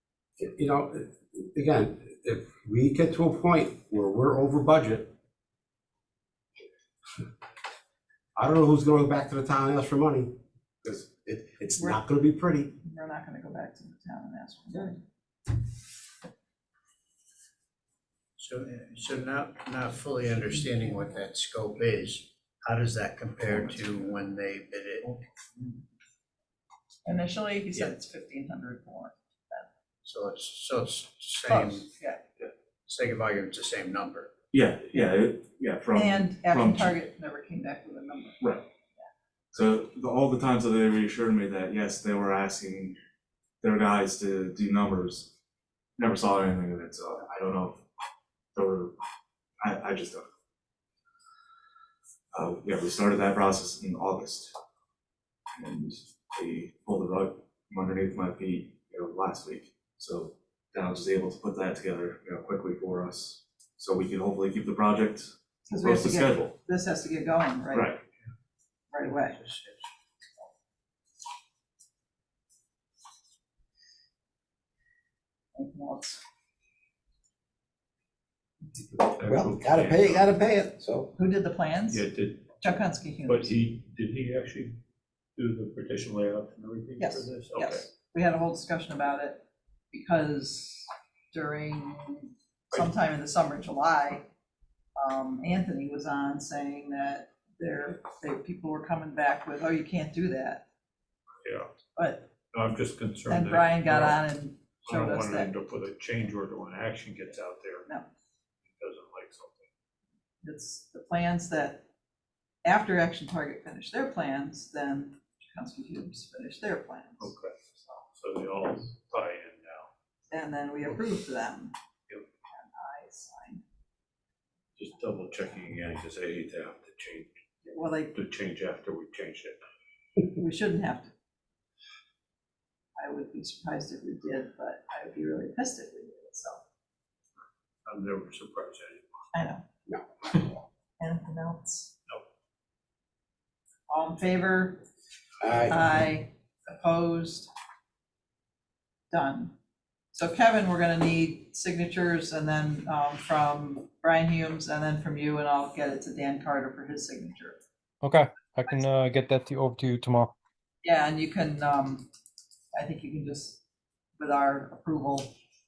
You you know, again, if we get to a point where we're over budget, I don't know who's gonna go back to the town and ask for money, because it, it's not gonna be pretty. we're not gonna go back to the town and ask for money. So, so not, not fully understanding what that scope is, how does that compare to when they bid it? Initially, he said it's fifteen hundred more. So it's, so it's same, Close, Yeah, second volume, it's the same number. Yeah, yeah, it- yeah, from, and Action from- Target never came back with a number. so the- all the times that they reassured me that, yes, they were asking their guys to do numbers. Never saw anything of it, so I don't know. if There were, I, I just don't. Uh, yeah, we started that process in August. And they pulled the rug from underneath my feet, you know, last week. So Downs was able to put that together, you know, quickly for us, so we can hopefully keep the project 'Cause we have close to to get- schedule. This has to get going, right, Right, right away. Anything else? Well, gotta pay, gotta pay it, so. Who did the plans? Yeah, did, Chuck Hunsky but Hughes. he, did he actually do the partition layout and everything for Yes, this? Okay. Yes, we had a whole discussion about it because during sometime in the summer, July, um, Anthony was on saying that there, there, people were coming back with, oh, you can't do that. Yeah. But No, I'm just concerned. then that, Brian got you know, on and showed us I don't that want to end up with a change order when action gets out there. No. It Doesn't like something. it's the plans that, after Action Target finished their plans, then Chuck Hunsky Hughes finished their plans. Okay. So they all tie in now. And then we approved them. Yep. And I signed Just double checking again, because I hate to have to change, Well, they, to change after we changed it. we shouldn't have to. I would be surprised if we did, but I would be really pissed if we did, so, I'm never surprised at it. I know. No. Anything else? Nope. All in favor? Aye. Opposed? Done. So Kevin, we're gonna need signatures and then, um, from Brian Humes and then from you, and I'll get it to Dan Carter for his signature. Okay, I can uh, get that to, over to you tomorrow. Yeah, and you can, um, I think you can just, with our approval,